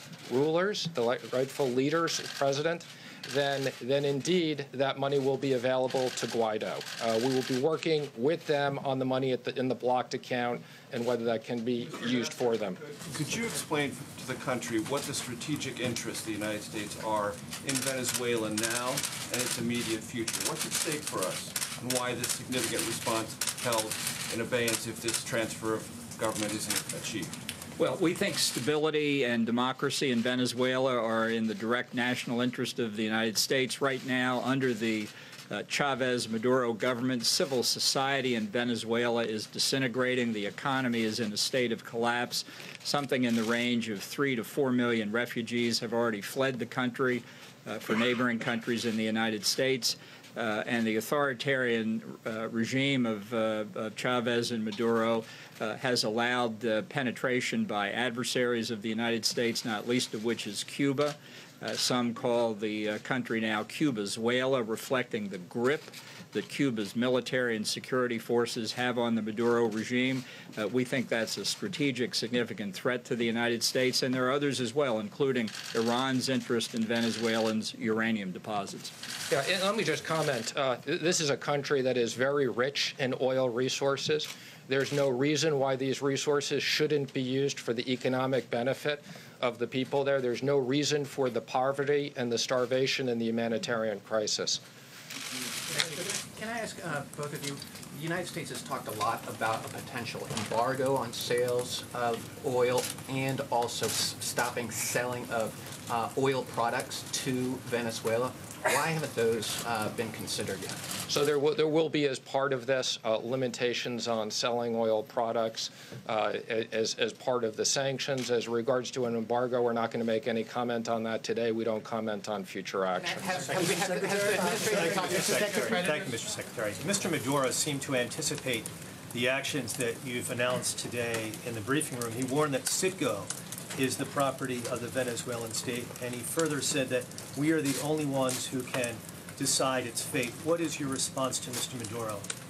rulers, the rightful leaders, president, then, then indeed that money will be available to Guaido. Uh, we will be working with them on the money the, in the blocked account and whether that can be used for them. Could you explain to the country what the strategic interests of the United States are in Venezuela now and its immediate future? What's at stake for us and why this significant response held in abeyance if this transfer of government isn't achieved? Well, we think stability and democracy in Venezuela are in the direct national interest of the United States right now under the uh, Chavez Maduro government. Civil society in Venezuela is disintegrating. The economy is in a state of collapse. Something in the range of three to four million refugees have already fled the country. uh, for neighboring countries in the United States. Uh, and the authoritarian uh, regime of, uh, of Chavez and Maduro uh, has allowed penetration by adversaries of the United States, not least of which is Cuba. Uh, some call the uh, country now Cubazuela, reflecting the grip that Cuba's military and security forces have on the Maduro regime. Uh, we think that's a strategic, significant threat to the United States, and there are others as well, including Iran's interest in Venezuelans' uranium deposits. Yeah, let me just comment. This is a country that is very rich in oil resources. There's no reason why these resources shouldn't be used for the economic benefit of the people there. There's no reason for the poverty and the starvation and the humanitarian crisis. Can I ask uh, both of you, the United States has talked a lot about a potential embargo on sales of oil and also s- stopping selling of uh, oil products to Venezuela. Why haven't those uh, been considered yet? So there will, there will be, as part of this, uh, limitations on selling oil products uh, as, as part of the sanctions. As regards to an embargo, we're not going to make any comment on that today. We don't comment on future actions. Has, has, has the administration talked to Secretary. Thank you, Mr. Secretary. Mr. Maduro seemed to anticipate the actions that you've announced today in the briefing room. He warned that Citgo is the property of the Venezuelan state, and he further said that we are the only ones who can decide its fate. What is your response to Mr. Maduro?